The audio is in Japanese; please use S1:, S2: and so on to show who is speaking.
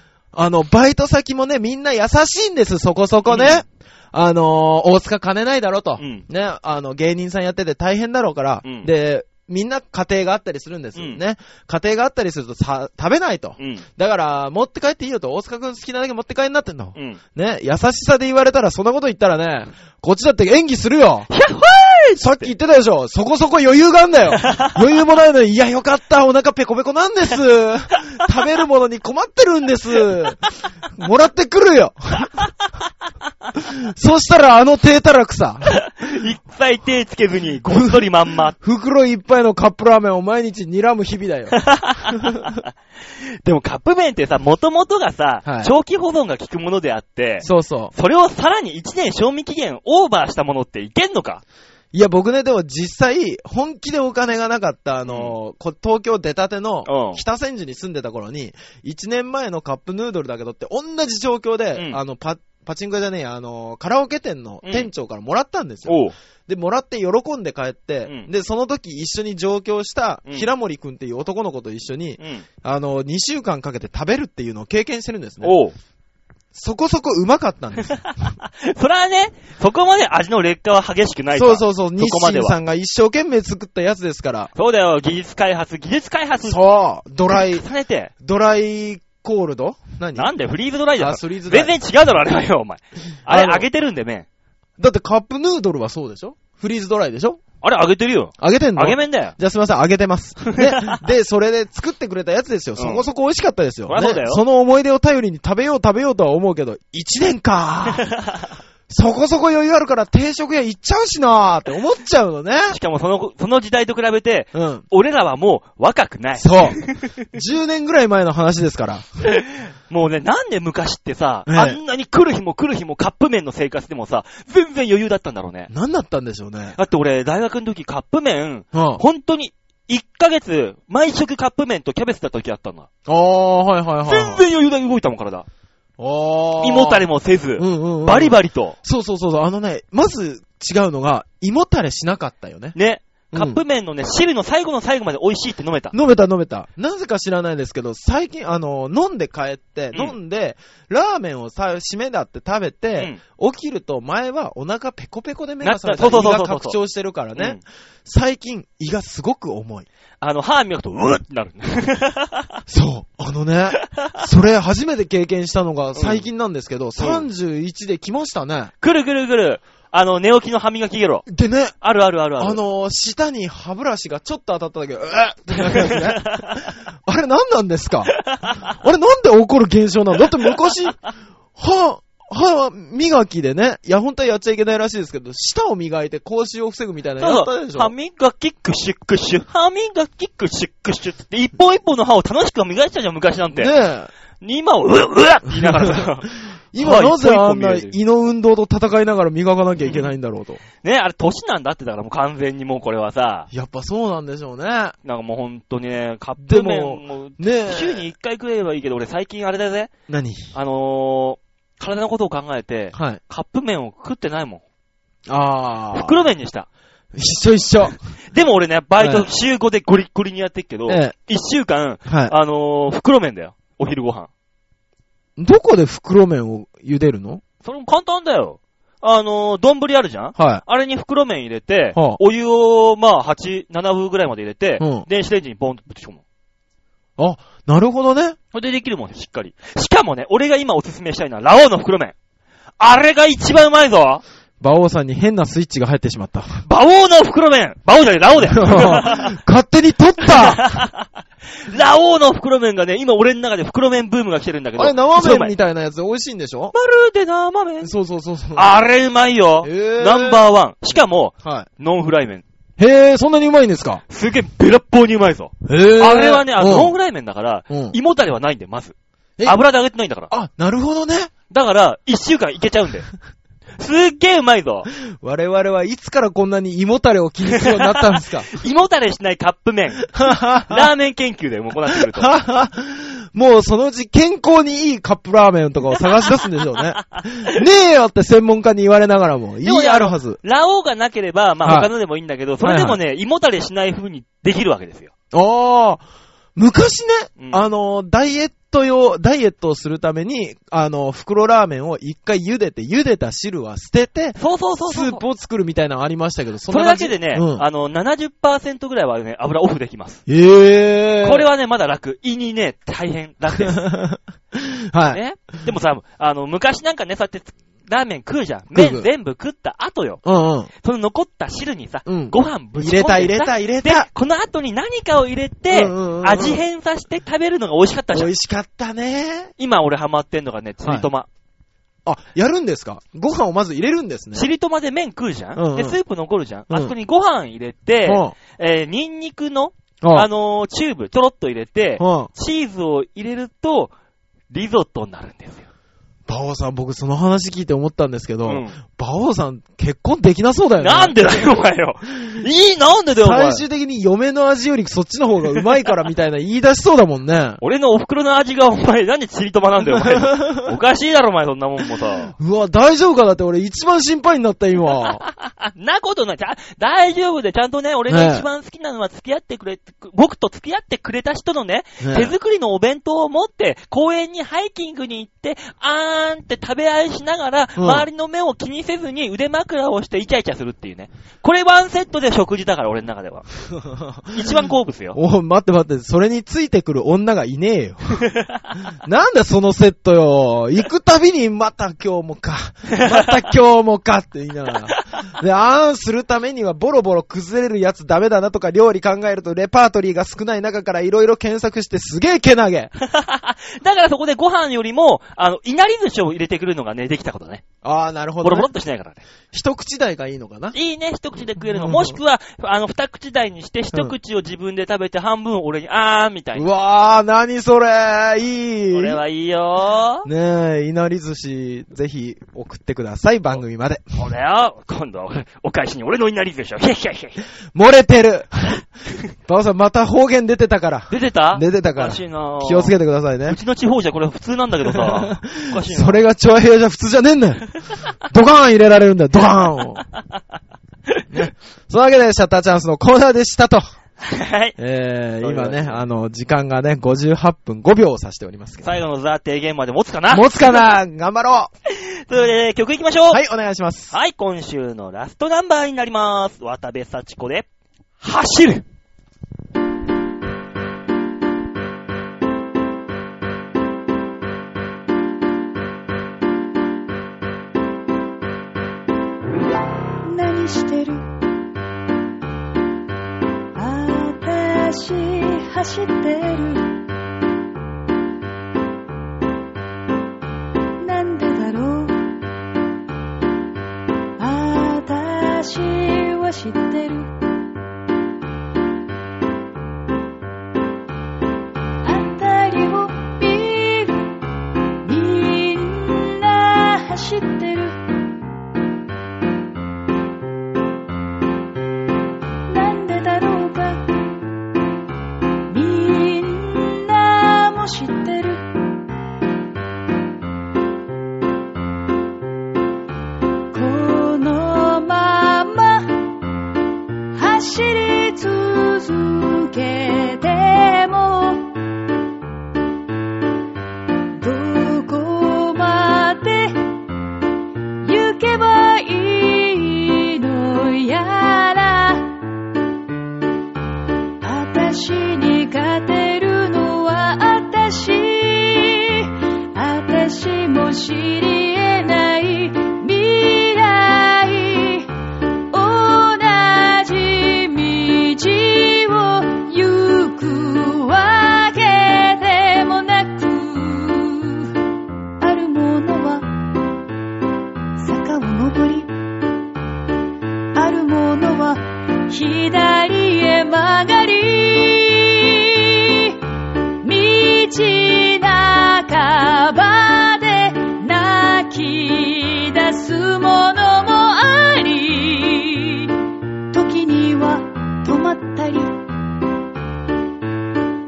S1: あの、バイト先もね、みんな優しいんです、そこそこね。あのー大塚金ないだろと。
S2: うん
S1: ね、あの、芸人さんやってて大変だろうから、
S2: うん
S1: で、みんな家庭があったりするんですよね。家庭があったりするとさ、食べないと。
S2: うん。
S1: だから、持って帰っていいよと、大塚くん好きなだけ持って帰んなってんの。
S2: うん。
S1: ね、優しさで言われたら、そんなこと言ったらね、こっちだって演技するよ。
S2: ひゃっほれ
S1: さっき言ってたでしょそこそこ余裕があんだよ 余裕もないのに、いやよかったお腹ペコペコなんです食べるものに困ってるんですもらってくる よそしたらあの低たらくさ、
S2: いっぱい手つけずに、ごっそりまんま。
S1: 袋いっぱいのカップラーメンを毎日睨む日々 だよ。
S2: でもカップ麺ってさ、元々がさ、
S1: はい
S2: 長期保存が効くものであって、
S1: そうそう。
S2: それをさらに1年賞味期限オーバーしたものっていけんのか
S1: いや、僕ね、でも実際、本気でお金がなかった、あのーこ東京出たて
S2: うん
S1: の、北千住に住んでた頃に、1年前のカップヌードルだけどって、同じ状況で、
S2: うん
S1: あの、パ、パチンコ屋じゃねえや、あのーカラオケ店の店長からもらったんですよ。
S2: おう。
S1: で、もらって喜んで帰って、
S2: うん
S1: で、その時一緒に上京した、
S2: うん
S1: 平森くんっていう男の子と一緒
S2: う
S1: に、
S2: ん。
S1: あのー、2週間かけて食べるっていうのを経験してるんですね。
S2: おう。
S1: そこそこうまかったんですよ。
S2: それはね、そこまで味の劣化は激しくないか
S1: そう
S2: ら。
S1: そうそう、日
S2: そこまで
S1: 清
S2: は
S1: さんが一生懸命作ったやつですから。
S2: そうだよ、技術開発、技術開発
S1: そう、ドライ
S2: 重、ねて。
S1: ドライコールド何
S2: なんだよ、フリーズドライだ
S1: あ
S2: か
S1: フリーズドラ
S2: ら。
S1: イ
S2: 全然違うだろ、あれはよ、お 前。あれ、
S1: あの
S2: 揚げてるんで、麺。
S1: だってカップヌードルはそうでしょフリーズドライでしょ
S2: あれ、揚げてるよ。
S1: 揚げてんの
S2: 揚げ麺だよ。
S1: じゃあすいません、揚げ てます。ね、で、それで作ってくれたやつですよ。
S2: うん
S1: そこそこ美味しかったですよ。
S2: そりゃそうだよ
S1: ねその思い出を頼りに食べよう食べようとは思うけど、1年 かそこそこ余裕あるから定食屋行っちゃうしなーって思っちゃう のね。
S2: しかも、その、その時代と比べて、
S1: うん。
S2: 俺らはもう若くない。
S1: そう。10年ぐらい前の話ですから。
S2: もうね、なんで昔ってさ、
S1: ええ
S2: あんなに来る日も来る日もカップ麺の生活でもさ、全然余裕だったんだろうね。
S1: 何だったんでしょう ね。
S2: だって俺、大学の時カップ麺、
S1: うん。あ
S2: 本当に、1ヶ月、毎食カップ麺とキャベツだった時あったんだ。
S1: ー、はいはいはいは
S2: 全
S1: い。
S2: 然余裕で動いたもん、体。
S1: あー
S2: 胃もたれもせず
S1: う、んうんうん、
S2: バリバリと。
S1: そうそうそうそう、あのね、まず違うのが、胃もたれしなかったよね。
S2: ね。
S1: うん
S2: カップ麺のね、汁の最後の最後まで美味しいって飲めた。
S1: 飲めた飲めた。なぜか知らないですけど、最近、あの、飲んで帰って、
S2: うん
S1: 飲んで、ラーメンをさ、締めだって食べて、起きると前はお腹ペコペコで目が覚めた
S2: なったそう
S1: 胃
S2: そうそうそ
S1: が
S2: う
S1: 拡張してるから
S2: うん
S1: ね、最近胃がすごく重い。
S2: あの、歯磨くと、うわってなる。
S1: そう、あのね、それ初めて経験したのが最近なんですけど、31で来ましたね。
S2: くるくるくる。あの、寝起きの歯磨きゲロ。
S1: でね、
S2: あるあるあるある。
S1: あのー、舌に歯ブラシがちょっと当たっただけで、うわっってなるやつ ね。あれ何なんですかあれなんで起こる現象なのだって昔、歯、歯磨きでね、いや本当はやっちゃいけないらしいですけど、舌を磨いて口臭を防ぐみたいなのや
S2: そ
S1: っ
S2: う
S1: た
S2: そ
S1: でし
S2: う。
S1: ょ
S2: 歯磨きクシュックシュ。歯磨きクシュックシュって、一本一本の歯を楽しく磨いてたじゃん、昔なんて。
S1: ねえ。
S2: 今は、うわうわって言いながらさ。
S1: 今なぜあんな
S2: はい
S1: 胃の運動と戦いながら磨かなきゃいけないんだろうと。
S2: ね、あれ、歳なんだってだからもう完全にもうこれはさ、
S1: やっぱそうなんでしょうね。
S2: なんかもう本当にね、カップ麺
S1: でも
S2: もう、
S1: ねえ。
S2: 週に1回食えばいいけど、俺最近あれだぜ。
S1: 何
S2: あのー、体のことを考えて、
S1: はい。
S2: カップ麺を食ってないもん。
S1: あー。
S2: 袋麺にした。
S1: 一緒一緒。
S2: でも俺ね、バイ
S1: え
S2: ト
S1: え
S2: 週5でゴリッゴリにやってっけど、
S1: ええ。
S2: 1週間、
S1: はい。
S2: あのー、袋麺だよ。お昼ご飯。
S1: どこで袋麺を茹でるの
S2: それも簡単だよ。あのー、丼あるじゃん
S1: は
S2: あれに袋麺入れて、
S1: はあ
S2: お湯を、まあ、8、7分ぐらいまで入れて、
S1: うん
S2: 電子レンジにボンとぶち込む。
S1: い。なるほどね。
S2: それでできるもん、しっかり。しかもね、俺が今おすすめしたいのは、ラオウの袋麺。あれが一番うまいぞ
S1: 馬王さんに変なスイッチが入ってしま った。
S2: 馬王の袋麺馬王じゃねえ、ラオウだよ
S1: 勝手に取 った
S2: ラオウの袋麺がね、今俺の中で袋麺ブームが来てるんだけど。
S1: あれ生
S2: 袋
S1: 麺みたいなやつ美味しいんでしょ
S2: まるで生麺。
S1: そうそうそうそう。
S2: あれうまいよ。
S1: へー
S2: ナンバーワン。しかも、
S1: は
S2: ノンフライ麺。
S1: い。へえ、そんなにうまいんですか
S2: すげえ、べらっぽうにうまいぞ。
S1: へえ
S2: あれはね、あのノンフライ麺だから、
S1: うん
S2: 胃もたれはないんで、まず。
S1: え
S2: 油で揚げてないんだから。
S1: あ、なるほどね。
S2: だから、一週間いけちゃ うんだよ。すっげえうまいぞ。
S1: 我々はいつからこんなに胃もたれを気にするようになったんです か
S2: 胃もたれしないカップ麺。ラーメン研究でもうこうなってくると。
S1: もうそのうち健康にいいカップラーメンとかを探し出すんで しょうね。ねえよって専門家に言われながらも、いい
S2: でもね
S1: あるはず。
S2: ラオウがなければ、まあ
S1: はい
S2: 他のでもいいんだけど、それでもね、胃もたれしない風にできるわけですよ。
S1: ああ、昔ね、
S2: うん
S1: あの、ダイエット用、ダイエットをするために、あの、袋ラーメンを一回茹でて、茹でた汁は捨てて、
S2: そうそうそう
S1: ス
S2: そう。
S1: ープを作るみたいなのありましたけど、
S2: そ
S1: そんな
S2: れだ
S1: 感じ
S2: けでね、
S1: うん
S2: あの、70%ぐらいはね、油オフできます。
S1: ええー。
S2: これはね、まだ楽。胃に ね、大変楽です。
S1: はい。
S2: ね。でもさ、あの、昔なんかね、そうやってラーメン食うじゃん。
S1: 食う食
S2: 麺
S1: う
S2: 全部食った後よ。
S1: うんうん。
S2: その残った汁にさ、
S1: うん
S2: ご飯ぶち込
S1: 入
S2: んでさ
S1: れた入れた入れ
S2: で
S1: た。、
S2: この後に何かを入れて、
S1: うんうんうんうん
S2: 味変させて食べるのが美味しかったじ
S1: 美
S2: ゃん。
S1: 味しかったね。
S2: 今俺ハマってんのがね、ちりとま。
S1: あ、やるんですかご飯をまず入れるんですね。
S2: ちりとまで麺食うじゃん、
S1: うんうん
S2: で、スープ残るじゃん、
S1: うん
S2: あそこにご飯入れて、
S1: うん
S2: えー、ニンニクの、
S1: うん
S2: あのーチューブ、ちょろっと入れて、
S1: うん。
S2: チーズを入れると、リゾットになるんですよ。
S1: バオさん、僕その話聞いて思ったんですけど、
S2: うん
S1: バオさん結婚できなそうだよね。
S2: なんでだよ、お前よ。いい、なんでだよ、お前。
S1: 最。終的に嫁の味よりそっちの方がうまいからみたいな言い出しそうだもんね
S2: 俺のお袋の味が、お前、なんでチリとまなんだよ、お前。おかしいだろ、お前、そんなもんもさ。
S1: うわ、大丈夫かだって俺一番心配になった今。
S2: あ、なことない。ちゃ大丈夫で、ちゃんとね、俺が一番好きなのは付き合ってくれ、僕と付き合ってくれた人のね、
S1: ね
S2: 手作りのお弁当を持って、公園にハイキングに行って、あーんって食べ合いしながら、
S1: うん
S2: 周りの目を気にせずに腕枕をしてイチャイチャするっていうね。これワンセットで食事だから、俺の中 では。一番好物よ。
S1: おい待って待って、それについてくる女がいねえよ。 なんだそのセットよ。行くたびに、また今日もか。また今日もかって言いながら。で、あーんするためにはボロボロ崩れるやつダメだなとか料理考えるとレパートリーが少ない中から色々検索してすげえけなげ。
S2: だからそこでご飯よりも、あの、いなり寿司を入れてくるのがね、できたことね。
S1: あー、なるほ
S2: ボ
S1: ど、
S2: ロボロっ。
S1: ね
S2: としないからね。
S1: 一口大がいいのかない
S2: いね、一口で食えるの。
S1: うん
S2: もしくは、あの、二口大にして、一口を自分で食べて、半分俺に、あーみたいうな。
S1: わー、何それいい。
S2: これはいいよー。
S1: ねえ、いなり寿司、ぜひ送ってください、番組まで。
S2: これを、今度は俺、お返しに俺のいなり寿司を。ひゃひゃひゃひゃ
S1: 漏れ てるバオさん、また方言出てたから。
S2: 出てた
S1: 出てたから
S2: おかしいな
S1: 気をつけ
S2: て。
S1: てくださいうね。
S2: ちの地方じゃこれ普通なんだけど さ。おかしいな。
S1: それがチョアヘアじゃ普通じゃねえんだ よ。ドカーン入れられるんだよ、ドカーンを。ねそのわけで、シャッターチャンスのコーナーでしたと。
S2: はい。
S1: えー、
S2: そ
S1: 今
S2: ういうわけ
S1: ね、
S2: で
S1: あの、時間がね、58分5秒を指しておりますけど。
S2: 最後のザ提言まで持つかな
S1: 持つかな頑張ろ
S2: ということで、曲いきましょう
S1: うはい、お願いします。
S2: はい、今週のラストナンバーになります。渡部幸子で、走る
S3: 何してるあたし走ってるなんでだろうあたしは知ってるあたりを見るみんな走ってるなんでだろうかみんなも知ってるこのまま走り続けてもどこまで行けばいいのやら私に勝てるのは私私も知り得ない未来同じ道を行くわけでもなくあるものは坂を登りあるものは左へ曲がり道半ばで泣き出すものもあり時には止まったり